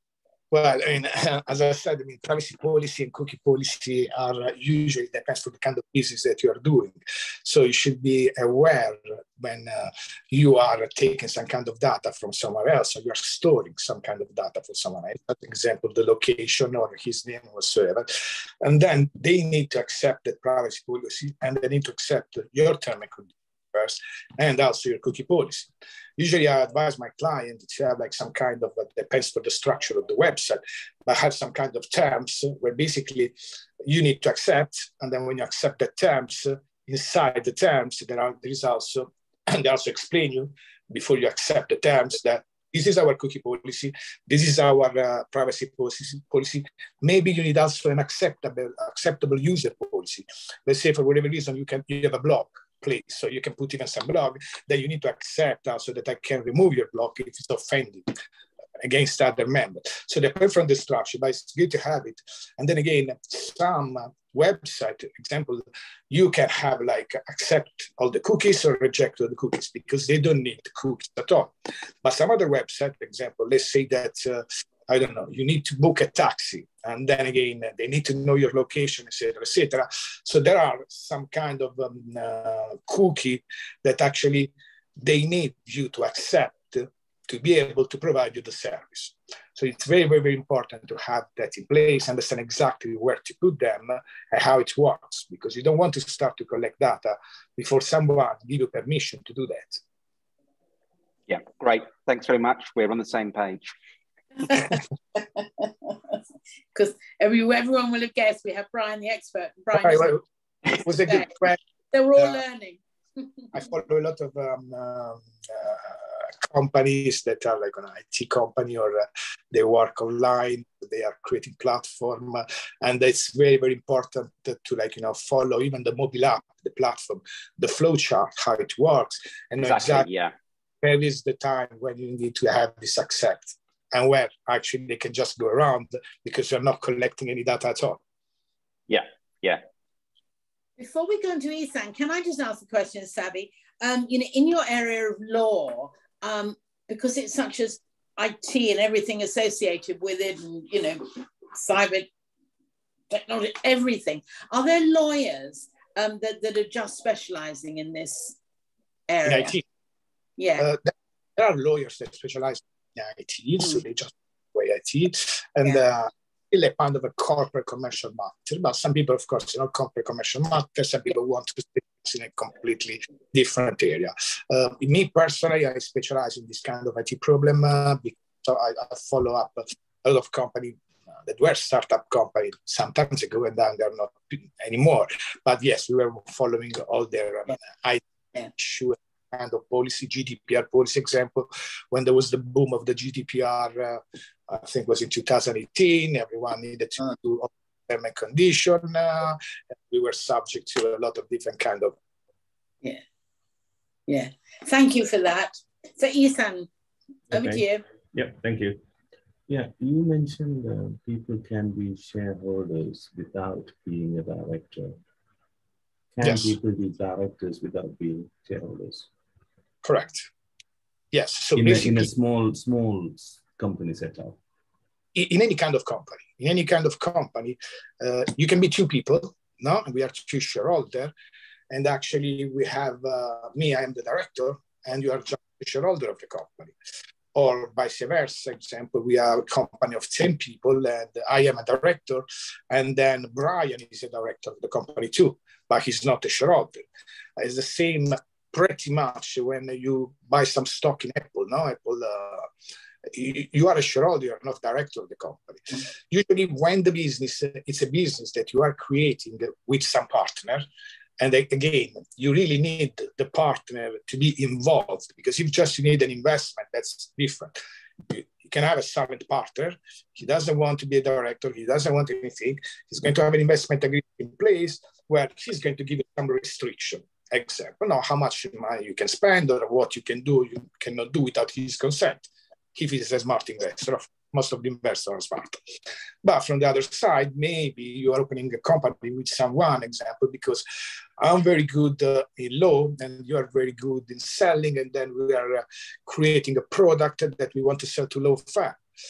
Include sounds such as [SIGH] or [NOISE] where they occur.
Well, I mean, [LAUGHS] as I said, I mean, privacy policy and cookie policy are usually depends on the kind of business that you are doing. So you should be aware when uh, you are taking some kind of data from somewhere else, or you are storing some kind of data for someone else. For example, the location or his name or whatsoever. And then they need to accept that privacy policy, and they need to accept your term and conditions first, and also your cookie policy. Usually I advise my client to have like some kind of, uh, depends for the structure of the website, but have some kind of terms where basically you need to accept, and then when you accept the terms, inside the terms, there, are, there is also, [CLEARS THROAT] and they also explain you before you accept the terms that this is our cookie policy. This is our uh, privacy policy, policy. Maybe you need also an acceptable acceptable user policy. Let's say for whatever reason you can you have a blog place. So you can put even some blog that you need to accept also that I can remove your block if it's offending against other members. So depend from the structure, but it's good to have it. And then again, some website example, you can have like accept all the cookies or reject all the cookies because they don't need cookies at all. But some other website, example, let's say that uh, I don't know, you need to book a taxi. And then again, they need to know your location, etc., etc. So there are some kind of um, uh, cookie that actually they need you to accept to be able to provide you the service. So it's very, very, very important to have that in place, understand exactly where to put them and how it works, because you don't want to start to collect data before someone give you permission to do that. Yeah, great. Thanks very much. We're on the same page. Because every, everyone will have guessed we have Brian the expert. Brian right, well, was a good friend. They were all uh, learning. I follow a lot of um, uh, companies that are like an IT company or uh, they work online, they are creating platform, uh, and it's very very important to, to, like you know follow even the mobile app, the platform, the flow chart, how it works, and exactly, exactly yeah. where is the time when you need to have this accept and where actually they can just go around because you're not collecting any data at all. Yeah, yeah. Before we go into Isan, can I just ask a question, Savi? Um, you know, in your area of law, um, because it's such as IT and everything associated with it, and you know, cyber technology, everything. Are there lawyers um, that, that are just specializing in this area? In IT. Yeah. Uh, there are lawyers that specialize in IT, so they just way IT, and yeah. uh, still a kind of a corporate commercial matter. But some people, of course, you know, corporate commercial matter. Some people want to in a completely different area. Uh, me personally, I specialize in this kind of IT problem uh, because I, I, follow up a lot of companies uh, that were startup company some time ago and then they're not anymore. But yes, we were following all their um, IT issue kind of policy, GDPR policy example, when there was the boom of the GDPR, uh, I think was in 2018, everyone needed to do term and condition. Uh, we were subject to a lot of different kind of. Yeah, yeah. Thank you for that. So Ethan, over okay. to you. Yeah, thank you. Yeah, you mentioned uh, people can be shareholders without being a director. Can yes. people be directors without being shareholders? Correct. Yes. So in, a, in a small small company setup. In any kind of company in any kind of company, uh, you can be two people, no? We are two shareholder, and actually we have uh, me, I am the director, and you are just the shareholder of the company. Or vice versa, example, we are a company of 10 people and I am a director, and then Brian is a director of the company too, but he's not a shareholder. It's the same pretty much when you buy some stock in Apple, no? Apple uh, you are a shareholder, you're not director of the company. Usually, when the business it's a business that you are creating with some partner, and again, you really need the partner to be involved because if just you need an investment, that's different. You, can have a silent partner. He doesn't want to be a director. He doesn't want anything. He's going to have an investment agreement in place where he's going to give you some restriction. Example, now how much money you can spend or what you can do, you cannot do without his consent if is a smart investor. Most of the investors are smart. But from the other side, maybe you are opening a company with someone, example, because I'm very good uh, in law and you are very good in selling, and then we are uh, creating a product that we want to sell to law firm.